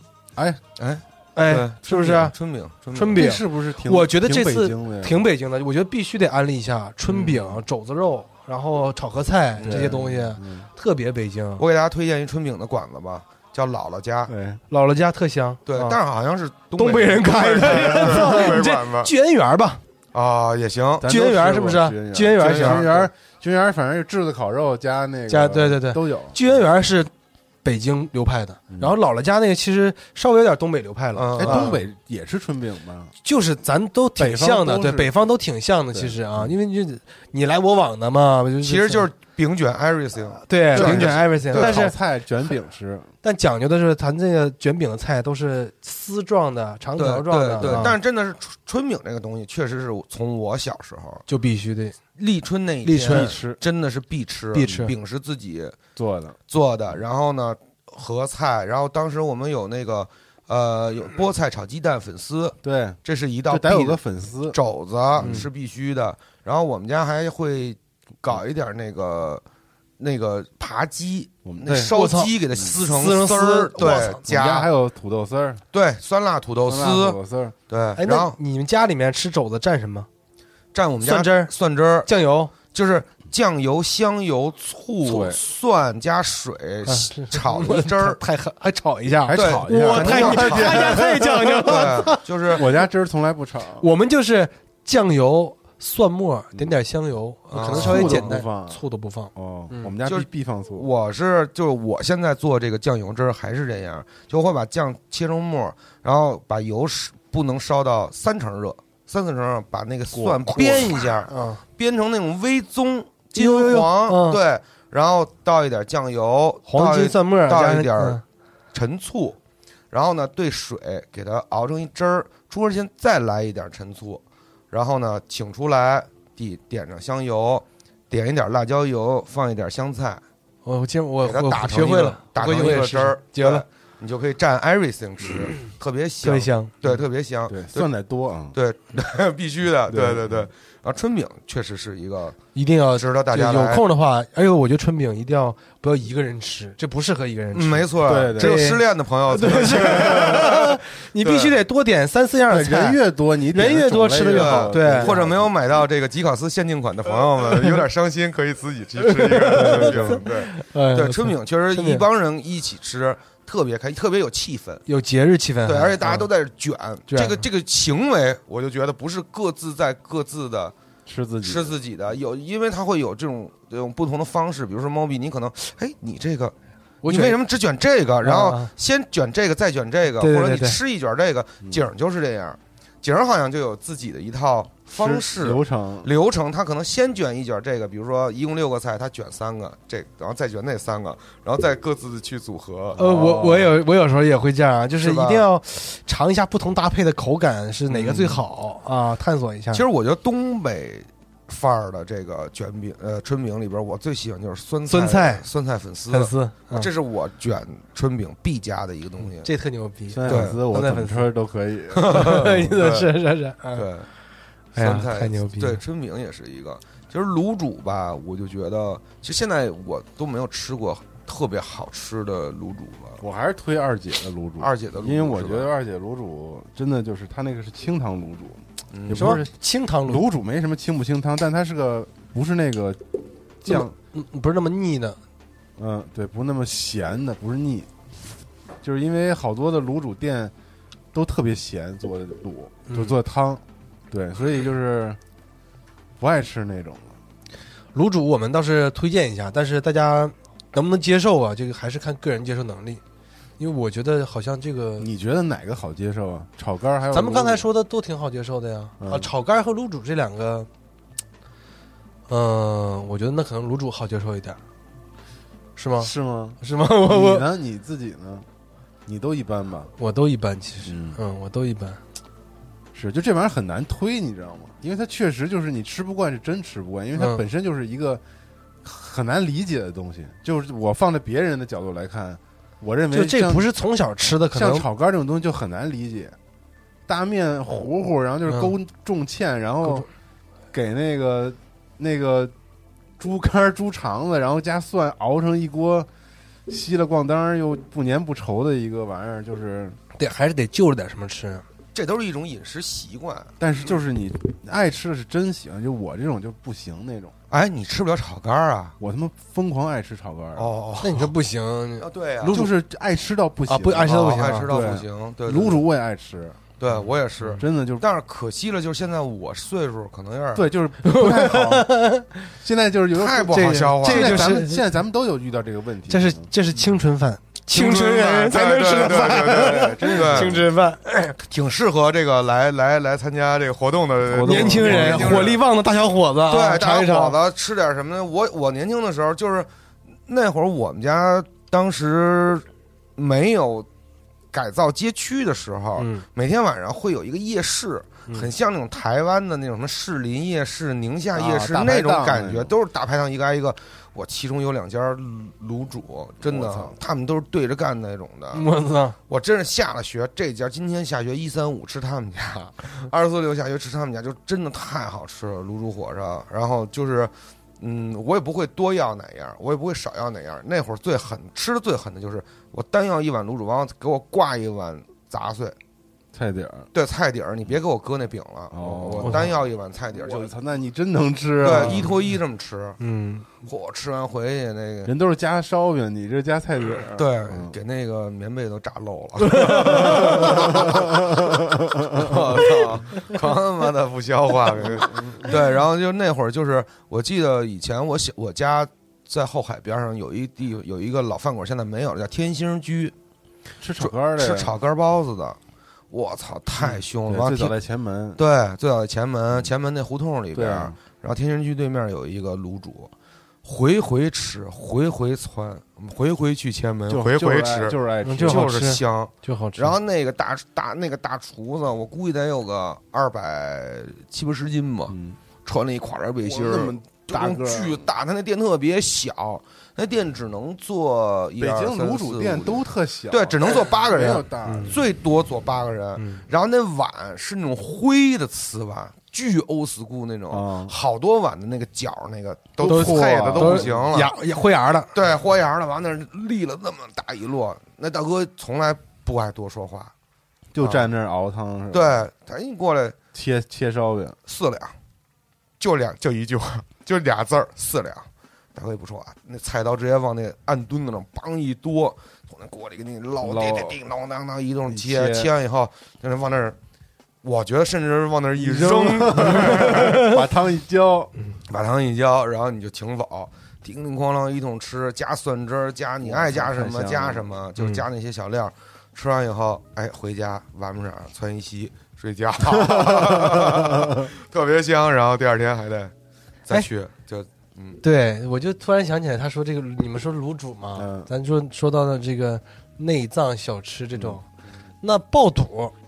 哎哎，哎对，是不是？春饼？春饼，春饼这是不是挺？哎我觉得挺这次北京的呀挺北京的，我觉得必须得安利一下春饼、肘子肉，然后炒合菜嗯这些东西，嗯特别北京，我给大家推荐一春饼的馆子吧，叫姥姥家。对，姥姥家特香。对，嗯啊但是好像是东东北人开的 东你北这馆子聚恩园吧，啊，也行。咱都聚恩园是不是啊吃过？聚聚恩恩园聚行恩园，聚恩园，反正有炙子烤肉加那个加对对对都有，聚恩园是北京流派的，嗯然后姥姥家那个其实稍微有点东北流派了。嗯哎，嗯东北也吃春饼吗？就是咱都挺像的，北方都对，是北方都挺像的，对其实啊，因为就你来我往的嘛，嗯其实就是饼卷 everything。对对饼卷 everything，对但炒是菜卷饼吃，但讲究的是咱这个卷饼的菜都是丝状的、长对条对状的对啊，但是真的是春春饼这个东西，确实是从我小时候就必须得立春那一立春天必，吃真的是必吃必吃饼是自己做的，做的，然后呢和菜，然后当时我们有那个呃有菠菜炒鸡蛋粉丝，对，这是一道就得有必个粉丝，肘嗯子是必须的，然后我们家还会搞一点那个那个扒鸡，我们那对烧我操鸡给它撕成撕成丝儿，我操对，我们家还加有土豆丝儿、对酸辣土豆酸辣土丝，豆丝儿，对哎，，然那后你们家里面吃肘子蘸什么？蘸我们家蒜汁儿蒜汁儿酱油就是酱油、香油、醋、醋蒜加水啊是，炒一汁儿太狠，还炒一下还。对炒一下。肯定要炒他家太讲究了。对，就是我家汁儿从来不炒，我们就是酱油、蒜末，点点香油，啊可能稍微醋都简不单，放醋都不放。哦，嗯我们家就是必必放醋，我是就是我现在做这个酱油汁儿还是这样，就会把酱切成末儿，然后把油是不能烧到三成热，三四成热，把那个蒜煸一下，嗯，煸成那种微棕金呦呦呦黄，嗯对，然后倒一点酱油，黄倒金一蒜末倒一加上点儿嗯陈醋，然后呢兑水给它熬成一汁儿，出锅前再来一点陈醋，然后呢请出来，底点上香油，点一点辣椒油，放一点香菜。我我今我给它我打成学一呃会个了，打回成去一我也个试汁试儿，绝了嗯对，你就可以蘸 everything 吃，特别特香别，香。对，特别香，对蒜得多啊，对， 必须的，对对对对。然后春饼确实是一个一定要值得嗯大就家有来，空的话，而且我觉得春饼一定要不要一个人吃，这不适合一个人吃。嗯没错，对对只有对失恋的朋友才能吃， 你必须得多点三四样对菜，呃人越多，你点人越多吃得种越类好多对或者没有买到这个吉考斯限定款的朋友们，有点伤心，可以自己去吃一个 春饼。对哎 对，春饼确实春饼一帮人一起吃，特别开心，特别有气氛。有节日气氛，对，而且大家都嗯在这卷，卷这个这个行为，我就觉得不是各自在各自的吃自己吃自己的，有因为它会有这种这种不同的方式，比如说猫币，你可能哎，你这个我你觉得为什么只卷这个，然后啊先卷这个，再卷这个，对对或者对你对嗯吃一卷这个，景儿就是这样，景儿好像就有自己的一套方吃式。流程，流程，他可能先卷一卷这个，比如说一共六个菜，他卷三个，这然后再卷那三个，然后再各自去组合。呃，我我有我有时候也会这样啊，就是哦是一吧定要尝一下不同搭配的口感是哪个最好啊，探索一下。嗯其实我觉得东北范儿的这个卷饼，呃，春饼里边，我最喜欢就是酸菜酸菜酸菜粉丝，啊粉丝，嗯这是我卷春饼必加的一个东西。这特牛逼，酸菜粉丝我酸菜怎么粉丝 吃都可以，是是是，嗯对，哎呀酸菜太牛逼了对，春饼也是一个。其实卤煮吧，我就觉得，其实现在我都没有吃过特别好吃的卤煮了。我还是推二姐的卤煮，二姐的卤煮是吧，因为我觉得二姐卤煮真的就是她那个是清汤卤煮，嗯也什不么是清汤卤，卤煮没什么清不清汤，但它是个不是那个酱，嗯不是那么腻的，嗯、对，不那么咸的，不是腻，就是因为好多的卤煮店都特别咸做的卤，就嗯做汤，对，所以就是不爱吃那种了。卤煮我们倒是推荐一下，但是大家能不能接受啊？这个还是看个人接受能力，因为我觉得好像这个你觉得哪个好接受啊？炒肝儿还有咱们刚才卤煮说的都挺好接受的呀。嗯啊，炒肝和卤煮这两个，嗯、我觉得那可能卤煮好接受一点，是吗？是 吗？是吗？我你我呢？你自己呢？你都一般吧？我都一般，其实，嗯嗯，我都一般。是，就这玩意儿很难推，你知道吗？因为它确实就是你吃不惯，是真吃不惯，因为它嗯本身就是一个很难理解的东西。就是我放在别人的角度来看，我认为就这像不是从小吃的，可像能炒肝这种东西就很难理解。大面糊糊，然后就是嗯勾重芡，然勾后重给那个那个猪肝儿、猪肠子，然后加蒜熬成一锅稀了咣当儿又不粘不稠的一个玩意儿，就是得还是得就着点什么吃。这都是一种饮食习惯。但是就是你爱吃的是真喜欢，就我这种就不行那种。哎，你吃不了炒肝儿啊？我他妈疯狂爱吃炒肝儿，哦那你说不行啊，对啊，就是爱吃到不行啊不爱吃到不行啊爱吃到对不行。对，对卤，煮我也嗯爱吃，对对我也是。真的就是但是可惜了，就是现在我岁数可能有点对，就是不太 好。现在就是有太不好消化了现这在就咱们是现在咱们都有遇到这个问题，嗯这是这是青春饭，的饭，对对对对真 是青春饭，挺适合这个来来来参加这个活动的年轻人火力。旺的大小伙子啊，对，尝大一小尝。伙子吃点什么呢？我我年轻的时候就是那会儿，我们家当时没有改造街区的时候，嗯，每天晚上会有一个夜市，嗯很像那种台湾的那种什么士林夜市、宁夏夜市、啊大排档那种感那觉，种都是大排档一个挨一个。我其中有两家卤煮，真我的操，他们都是对着干那种的。我操，我真是下了学，这家今天下学一三五吃 他们家，二四六下学吃他们家，就真的太好吃了，卤煮火烧。然后就是，嗯，我也不会多要哪样，我也不会少要哪样。那会儿最狠吃的最狠的就是我单要一碗卤煮，完了给我挂一碗杂碎，菜点儿。对菜底儿，你别给我搁那饼了，哦我我单要一碗菜底儿，就我操，那你真能吃啊！对一拖一这么吃。嗯，嚯，吃完回去那个。人都是加烧饼，你这加菜底儿，对，嗯给那个棉被都炸漏了，我操，狂他妈的不消化。对，然后就那会儿，就是我记得以前我小我家在后海边上有一地有一个老饭馆，现在没有了，叫天星居，吃炒肝儿的嗯吃炒肝包子的。我操，太凶对了！最早完了天在前门，对，最早在前门，前门那胡同里对边，啊，然后天星居对面有一个卤煮，回回吃，回回窜，回回去前门，就回就是回爱吃，嗯就是爱吃，嗯就好就吃是香。就好吃。然后那个大大那个大厨子，我估计得有个二百七八十斤吧，嗯，穿了一垮边背心哇那儿么，大个儿就那种巨大。他那店特别小，那店只能坐一北二京三卤四煮五店六都特小，对只能坐八个人没有大的，最多坐八个人。嗯然后那碗是那种灰的瓷碗，巨 old school 那哦种，啊好多碗的那个角儿那个都破脆的了都不行了，牙也灰牙的，对，豁牙的往那儿立了那么大一摞。那大哥从来不爱多说话，就站那儿熬汤是吧？，对，他一过来切切烧 饼，四两，就两就一句话，就俩字儿四两。大哥也不说话，那菜刀直接往那暗墩子上梆一剁，从那锅里给你捞，捞叮叮叮当当当一顿一切，切切完以后，就是往那儿，我觉得甚至往那儿一扔，把汤一浇，把糖一浇，然后你就请走，叮叮哐啷一通吃，加蒜汁儿，加你爱加什么太香了嗯加什么，就是加那些小料儿。吃完以后，哎，回家晚上窜一吸 睡觉，特别香。然后第二天还得哎再去，就嗯，对，我就突然想起来，他说这个你们说卤煮嘛，嗯咱说说到的这个内脏小吃这种，那爆肚